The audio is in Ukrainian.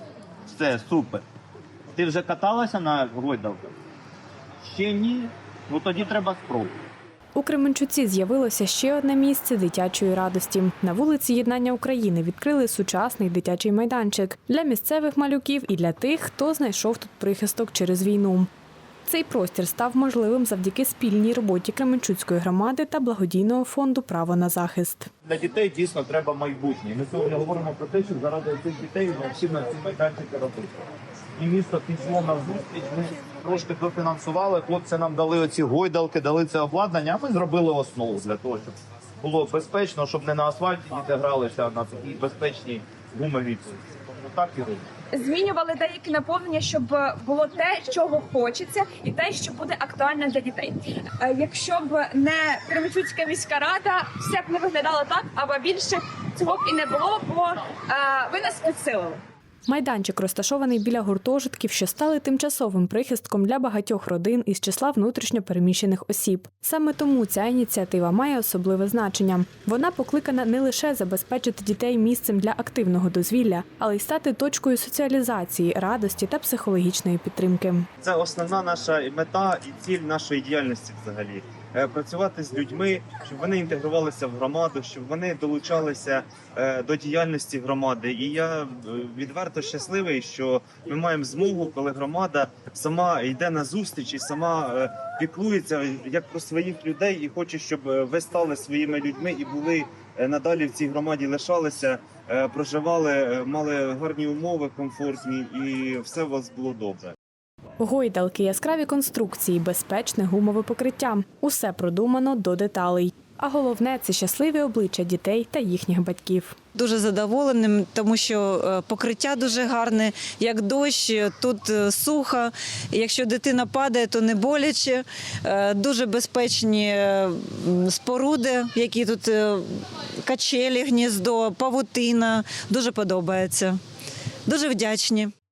Все, супер. Ти вже каталася на гойдалках? Ще ні? Ну тоді треба спробувати. У Кременчуці з'явилося ще одне місце дитячої радості. На вулиці Єднання України відкрили сучасний дитячий майданчик для місцевих малюків і для тих, хто знайшов тут прихисток через війну. Цей простір став можливим завдяки спільній роботі Кременчуцької громади та благодійного фонду Право на захист. Для дітей дійсно треба майбутнє. Ми сьогодні говоримо про те, що заради цих дітей необхідно ці майданчики робити. І місто пішло на зустріч. Ми трошки дофінансували. Хлопці нам дали оці гойдалки, дали це обладнання. А ми зробили основу для того, щоб було безпечно, щоб не на асфальті діти гралися, а на такій безпечній гумовій. Ну так і робимо. Змінювали деякі наповнення, щоб е, було те, чого хочеться, і те, що буде актуально для дітей. Е, Якщо б не Кременчуцька міська рада, все б не виглядало так, або більше цього б і не було, бо е, ви нас підсилили. Майданчик розташований біля гуртожитків, що стали тимчасовим прихистком для багатьох родин із числа внутрішньо переміщених осіб. Саме тому ця ініціатива має особливе значення. Вона покликана не лише забезпечити дітей місцем для активного дозвілля, але й стати точкою соціалізації, радості та психологічної підтримки. Це основна наша мета і ціль нашої діяльності взагалі. Е, Працювати з людьми, щоб вони інтегрувалися в громаду, щоб вони долучалися е, до діяльності громади. І я е, відверто щасливий, що ми маємо змогу, коли громада сама йде на зустріч і сама піклується як про своїх людей, і хоче, щоб ви стали своїми людьми і були надалі в цій громаді лишалися, проживали, мали гарні умови, комфортні, і все у вас було добре. Гойдалки, яскраві конструкції, безпечне гумове покриття усе продумано до деталей. А головне це щасливі обличчя дітей та їхніх батьків. Дуже задоволеним, тому що е, покриття дуже гарне, як дощ, е, тут е, сухо. Якщо дитина падає, то не боляче. Дуже безпечні споруди, які тут качелі, гніздо, павутина. Дуже подобається. Дуже вдячні.